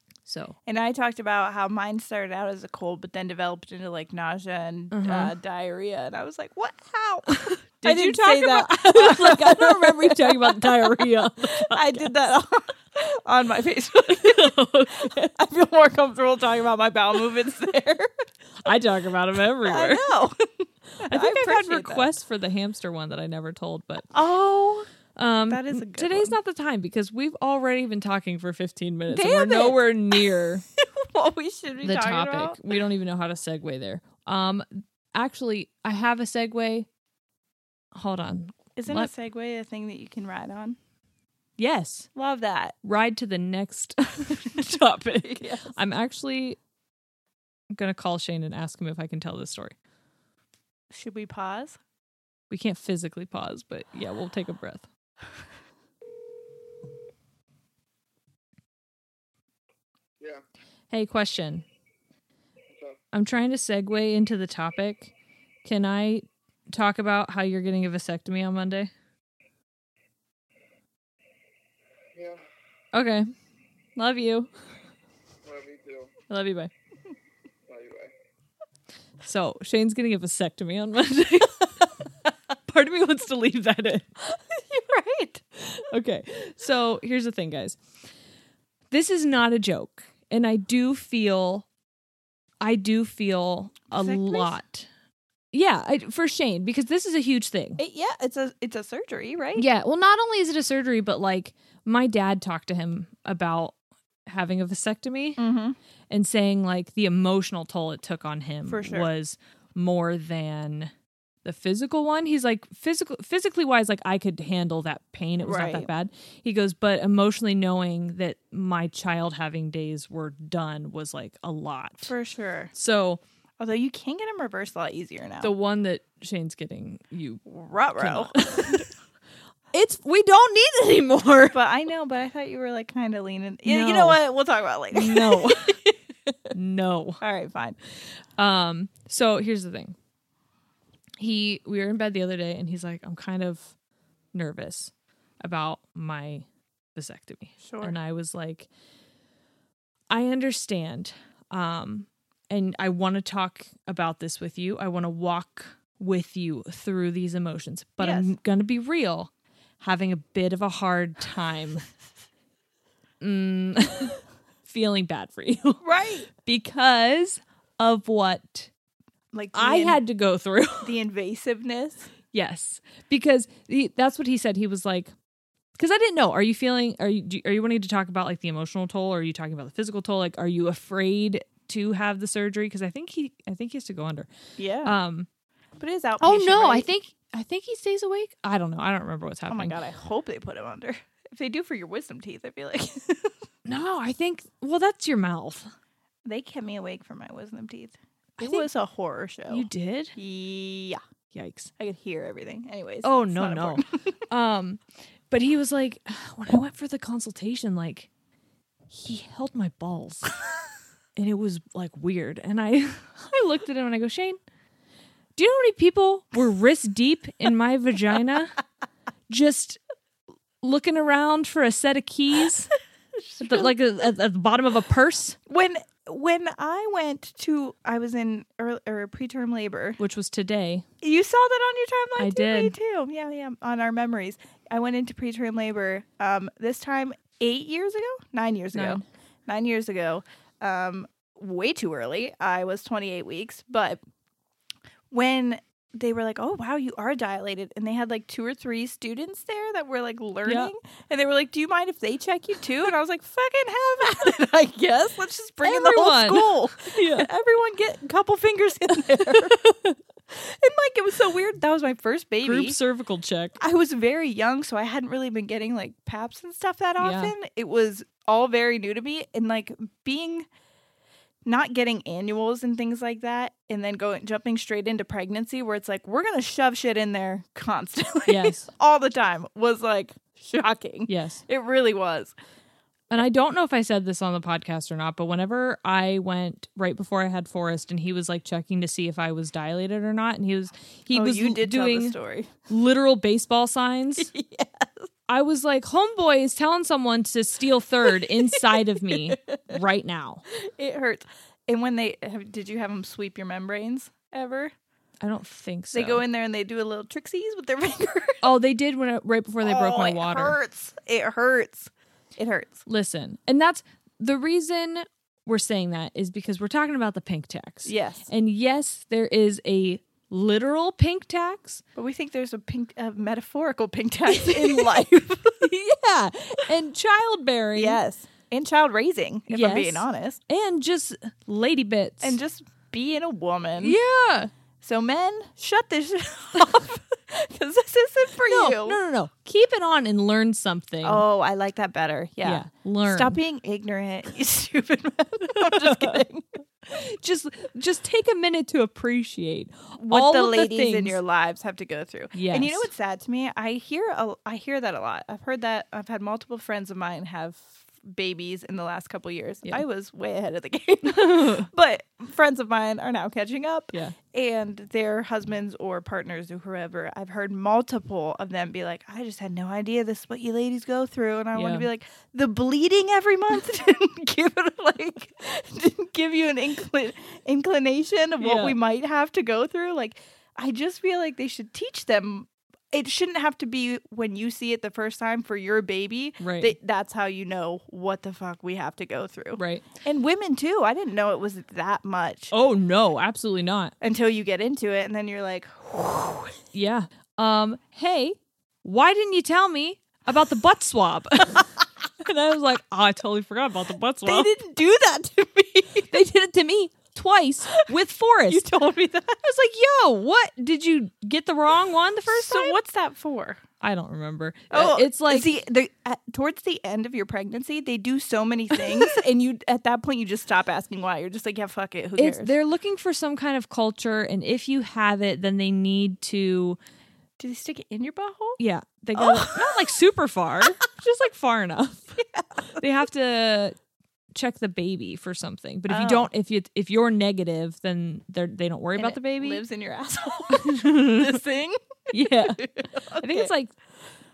So And I talked about how mine started out as a cold, but then developed into like nausea and uh Uh-huh. diarrhea. And I was like, what? How? did you talk about? I was like, I don't remember you talking about diarrhea. I did that on, on my Facebook. I feel more comfortable talking about my bowel movements there. I talk about them everywhere. know. I think I have appreciate had that. requests for the hamster one that I never told, but Oh, um, That is a good today's one. not the time because we've already been talking for 15 minutes. Damn and we're it. nowhere near what we should be the talking topic. about. We don't even know how to segue there. Um, actually, I have a segue. Hold on. Isn't What? a Segway a thing that you can ride on? Yes, Love that. ride to the next topic. I'm actually gonna call Shane and ask him if I can tell this story. Should we pause? We can't physically pause, but yeah, we'll take a breath. Yeah. Hey, question. I'm trying to segue into the topic. Can I talk about how you're getting a vasectomy on Monday? Yeah. Okay. Love you. Love you too. Love you. Bye. So Shane's getting a vasectomy on Monday. Part of me wants to leave that in. You're right. Okay. So here's the thing, guys. This is not a joke. And I do feel I do feel a Vasectomies? lot. Yeah, I, for Shane, because this is a huge thing. It, yeah, it's a it's a surgery, right? Yeah. Well, not only is it a surgery, but like my dad talked to him about having a vasectomy Mm-hmm. and saying like the emotional toll it took on him For sure. was more than the physical one. He's like physical physically wise, like I could handle that pain. It was not that Right. bad. He goes, but emotionally knowing that my child having days were done was like a lot. For sure. so Although you can get them reversed a lot easier now. the one that Shane's getting you Ruh-roh. it's we don't need it anymore. But I know, but I thought you were like kind of leaning. You, you No. know what? We'll talk about it later. No. no. All right, fine. Um, so here's the thing. He we were in bed the other day and he's like, I'm kind of nervous about my vasectomy. Sure. And I was like, I understand. Um, and I want to talk about this with you. I want to walk with you through these emotions. But I'm Yes. gonna be real, having a bit of a hard time mm, feeling bad for you Right. because of what Like the I in- had to go through. the invasiveness. yes, because he, that's what he said. He was like, because I didn't know. Are you feeling? Are you do, are you wanting to talk about like the emotional toll? Or are you talking about the physical toll? Like, are you afraid to have the surgery? Because I think he, I think he has to go under. Yeah. Um. but it is outpatient. Oh no, I right? think I think he stays awake. I don't know. I don't remember what's Oh happening. my god, I hope they put him under. If they do for your wisdom teeth, I feel like No, I think. Well, that's your mouth. they kept me awake for my wisdom teeth. I It think- was a horror show. You did. Yeah, Yikes. I could hear everything. Anyways. Oh it's no, not no. important. um, but he was like, when I went for the consultation, like he held my balls, and it was like weird. And I, I looked at him and I go, Shane, do you know how many people were wrist deep in my vagina, just looking around for a set of keys, at the- like a, at the bottom of a purse, When when I went to, I was in early, or preterm labor. which was today. You saw that on your timeline. I too, me did. too. Yeah, yeah. On our memories, I went into preterm labor. Um, this time eight years ago, nine years ago, Nine. nine, years ago. Um, way too early. I was twenty eight weeks, but when they were like, "Oh wow, you are dilated," and they had like two or three students there that were like learning, and they were like, "Do you mind if they check you too?" And I was like, "Fucking have at it, I guess. Let's just bring in the Everyone. whole school." Everyone get a couple fingers in there. and like it was so weird. That was my first baby. Group cervical check. I was very young, so I hadn't really been getting like paps and stuff that Yeah. often. It was all very new to me and like being not getting annuals and things like that and then going jumping straight into pregnancy where it's like we're going to shove shit in there constantly Yes. all the time was like shocking. Yes. It really was. and I don't know if I said this on the podcast or not, but whenever I went right before I had Forrest and he was like checking to see if I was dilated or not, and he was he oh, was you did tell the doing story. literal baseball signs. I was like, homeboy is telling someone to steal third inside of me right now. It hurts. And when they have, did you have them sweep your membranes ever? I don't think so. They go in there and they do a little tricksies with their finger. Oh, they did when I, right before they broke Oh, my it water. hurts. It hurts. It hurts. Listen, and that's the reason we're saying that is because we're talking about the pink tax. Yes. And yes, there is a literal pink tax. But we think there's a pink, a metaphorical pink tax in life. yeah. And childbearing. yes. And child raising, if I'm being Yes. honest. And just lady bits. And just being a woman. yeah. So men, shut this shit off. Because this isn't for No, you. no, no, no. Keep it on and learn something. Oh, I like that better. Yeah. Yeah, learn. Stop being ignorant, you stupid man. I'm just kidding. Just just take a minute to appreciate What all the of ladies the in things- your lives have to go through. And you Yes. know what's sad to me? I hear a, I hear that a lot. I've heard that. I've had multiple friends of mine have babies in the last couple years. I was way ahead of the game. but friends of mine are now catching up. Yeah. And their husbands or partners or whoever, I've heard multiple of them be like, I just had no idea this is what you ladies go through. And I want Yeah. to be like, the bleeding every month didn't give it like didn't give you an inclin- inclination of Yeah. what we might have to go through. Like, I just feel like they should teach them. It shouldn't have to be when you see it the first time for your baby. Right. that- that's how you know what the fuck we have to go through. Right. And women too. I didn't know it was that much Oh no, absolutely not. until you get into it, and then you're like, Yeah. Um, hey, why didn't you tell me about the butt swab? and I was like, oh, I totally forgot about the butt they swab. didn't do that to me. They did it to me twice with Forrest. you told me that. I was like, yo, what? Did you get the wrong one the first So time? what's that for? I don't remember. Uh, it's like Oh, see the at, towards the end of your pregnancy, they do so many things, and you at that point you just stop asking why. You're just like, yeah, fuck it, who it's cares? they're looking for some kind of culture, and if you have it, then they need to Do they stick it in your butthole? Yeah, they Oh. go not like super far, just like far enough. They have to check the baby for something. But if you Oh. don't, if you if you're negative, then they they don't worry about And the it baby. lives in your asshole. this thing. yeah, I think Okay. it's like,